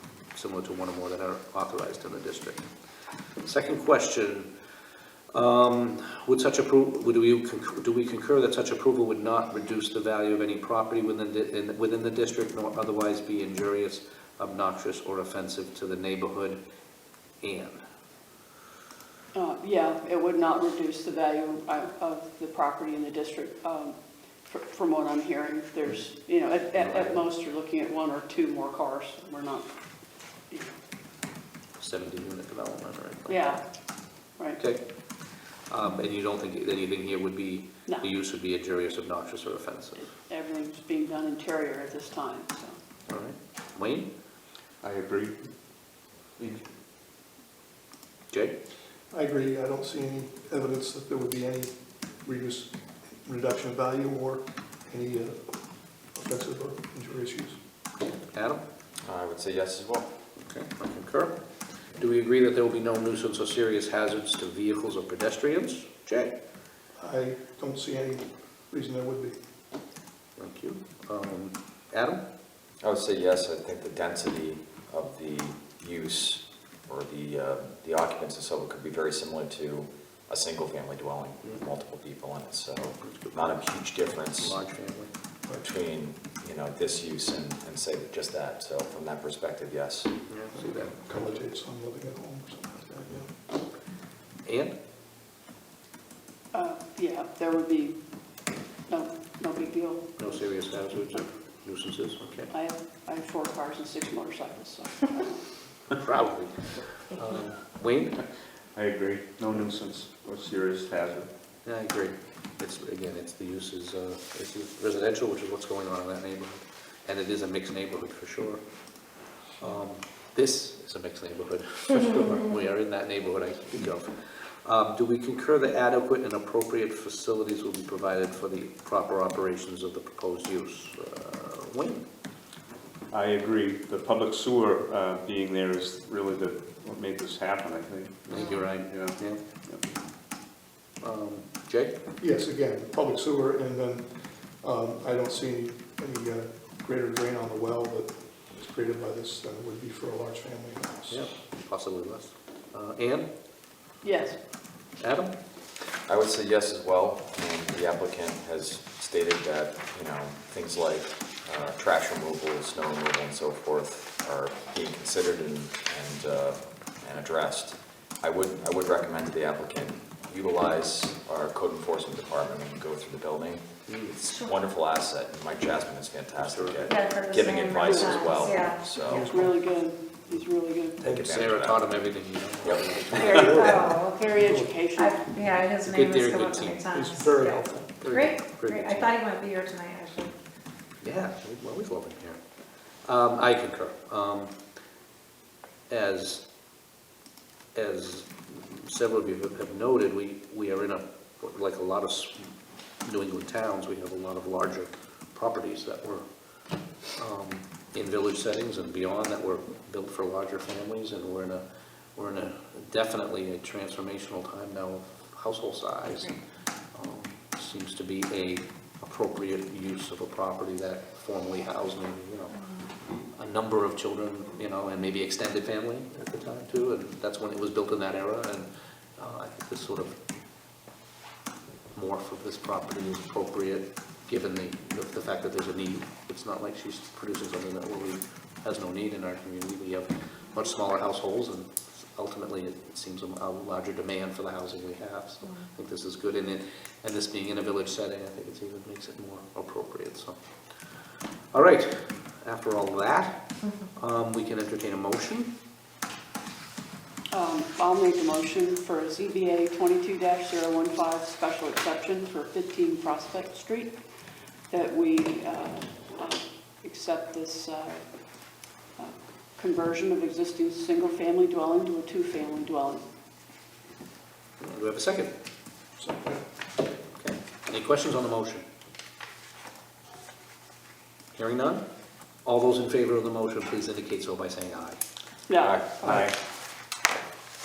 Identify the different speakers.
Speaker 1: similar to one or more that are authorized in the district. Second question, um, would such approval, would we, conc- do we concur that such approval would not reduce the value of any property within, the- in- within the district nor otherwise be injurious, obnoxious, or offensive to the neighborhood? And,
Speaker 2: Uh, Yeah, it would not reduce the value uh, of the property in the district. um, fr- From what I'm hearing, there's, you know, at, at- at most, you're looking at one or two more cars. We're not, you know,
Speaker 1: 17-unit development, right?
Speaker 2: yeah, right.
Speaker 1: Okay. Um, And you don't think anything here would be,
Speaker 2: No.
Speaker 1: the use would be injurious, obnoxious, or offensive?
Speaker 2: Everything's being done interior at this time, so.
Speaker 1: All right. Wayne?
Speaker 3: I agree.
Speaker 1: Jay?
Speaker 4: I agree, I don't see any evidence that there would be any reduce, reduction of value or any uh, offensive or injurious use.
Speaker 1: Adam?
Speaker 3: I would say yes as well.
Speaker 1: Okay, I concur. Do we agree that there will be no nuisance or serious hazards to vehicles or pedestrians? Jay?
Speaker 4: I don't see any reason there would be.
Speaker 1: Thank you. Um, Adam?
Speaker 3: I would say yes, I think the density of the use or the, uh, the occupants of Silva could be very similar to a single-family dwelling, with multiple people in it, so not a huge difference
Speaker 1: Large family.
Speaker 3: between, you know, this use and, and say just that, so from that perspective, yes.
Speaker 1: Yeah, see that.
Speaker 4: Collegiate, some living at home or something like that, yeah.
Speaker 1: And?
Speaker 2: uh, Yeah, there would be no, no big deal.
Speaker 1: No serious hazards or nuisances? Okay.
Speaker 2: I have, I have four cars and six motorcycles, so.
Speaker 1: Probably. Um, Wayne?
Speaker 5: I agree, no nuisance or serious hazard.
Speaker 1: Yeah, I agree. It's, again, it's the use is, uh, it's residential, which is what's going on in that neighborhood. And it is a mixed neighborhood for sure. Um, This is a mixed neighborhood for sure. We are in that neighborhood I speak of. Um, Do we concur that adequate and appropriate facilities will be provided for the proper operations of the proposed use? Uh, Wayne?
Speaker 5: I agree, the public sewer uh, being there is really the, what made this happen, I think.
Speaker 1: I think you're right.
Speaker 5: Yeah.
Speaker 1: Yeah? Um, Jay?
Speaker 4: Yes, again, public sewer, and then um, I don't see any, any uh, greater drain on the well that is created by this than it would be for a large family house.
Speaker 1: Possibly less. Uh, Ann?
Speaker 2: Yes,
Speaker 1: Adam?
Speaker 3: I would say yes as well, and the applicant has stated that, you know, things like uh, trash removal, snow removal, and so forth are being considered and, and, uh, and addressed. I would, I would recommend to the applicant utilize our code enforcement department when you go through the building. It's a wonderful asset, and Mike Jasmine is fantastic
Speaker 6: Yeah,
Speaker 3: at
Speaker 6: for the
Speaker 3: giving
Speaker 6: same
Speaker 3: advice as
Speaker 6: reasons,
Speaker 3: well,
Speaker 6: yeah.
Speaker 3: so.
Speaker 2: he's really good. He's really good.
Speaker 3: take advantage of
Speaker 1: Sarah
Speaker 3: that.
Speaker 1: taught him everything he knows.
Speaker 3: Yep.
Speaker 6: Very thorough, okay.
Speaker 2: Very educational.
Speaker 6: I- Yeah, his
Speaker 1: Good
Speaker 6: name
Speaker 1: theory,
Speaker 6: has come
Speaker 1: good
Speaker 6: up many
Speaker 1: team.
Speaker 6: times.
Speaker 4: It's very
Speaker 6: yeah.
Speaker 4: helpful.
Speaker 1: Very
Speaker 6: Great,
Speaker 1: good, very
Speaker 6: great.
Speaker 1: good
Speaker 6: I thought he might be here tonight, actually.
Speaker 1: Yeah, we always love it here. Um, I concur. Um, as, as several of you have noted, we, we are in a, like a lot of s- New England towns, we have a lot of larger properties that were, um, in village settings and beyond that were built for larger families, and we're in a, we're in a, definitely a transformational time now of household size.
Speaker 6: Right.
Speaker 1: Um, Seems to be a appropriate use of a property that formerly housed, maybe, you know, a number of children, you know, and maybe extended family at the time too, and that's when it was built in that era, and uh, I think this sort of morph of this property is appropriate, given the, the fact that there's a need. It's not like she's producing something that really has no need in our community. We have much smaller households, and ultimately, it seems a larger demand for the housing we have, so I think this is good, and it, and this being in a village setting, I think it's even makes it more appropriate, so. All right, after all that, um, we can entertain a motion.
Speaker 2: Um, I'll make a motion for ZBA 22-015 special exception for 15 Prospect Street, that we uh, uh, accept this uh, uh, conversion of existing single-family dwelling to a two-family dwelling.
Speaker 1: Do we have a second?
Speaker 4: So, yeah.
Speaker 1: Okay. Any questions on the motion? Hearing none? All those in favor of the motion, please indicate so by saying aye.
Speaker 2: Yeah,
Speaker 5: Aye.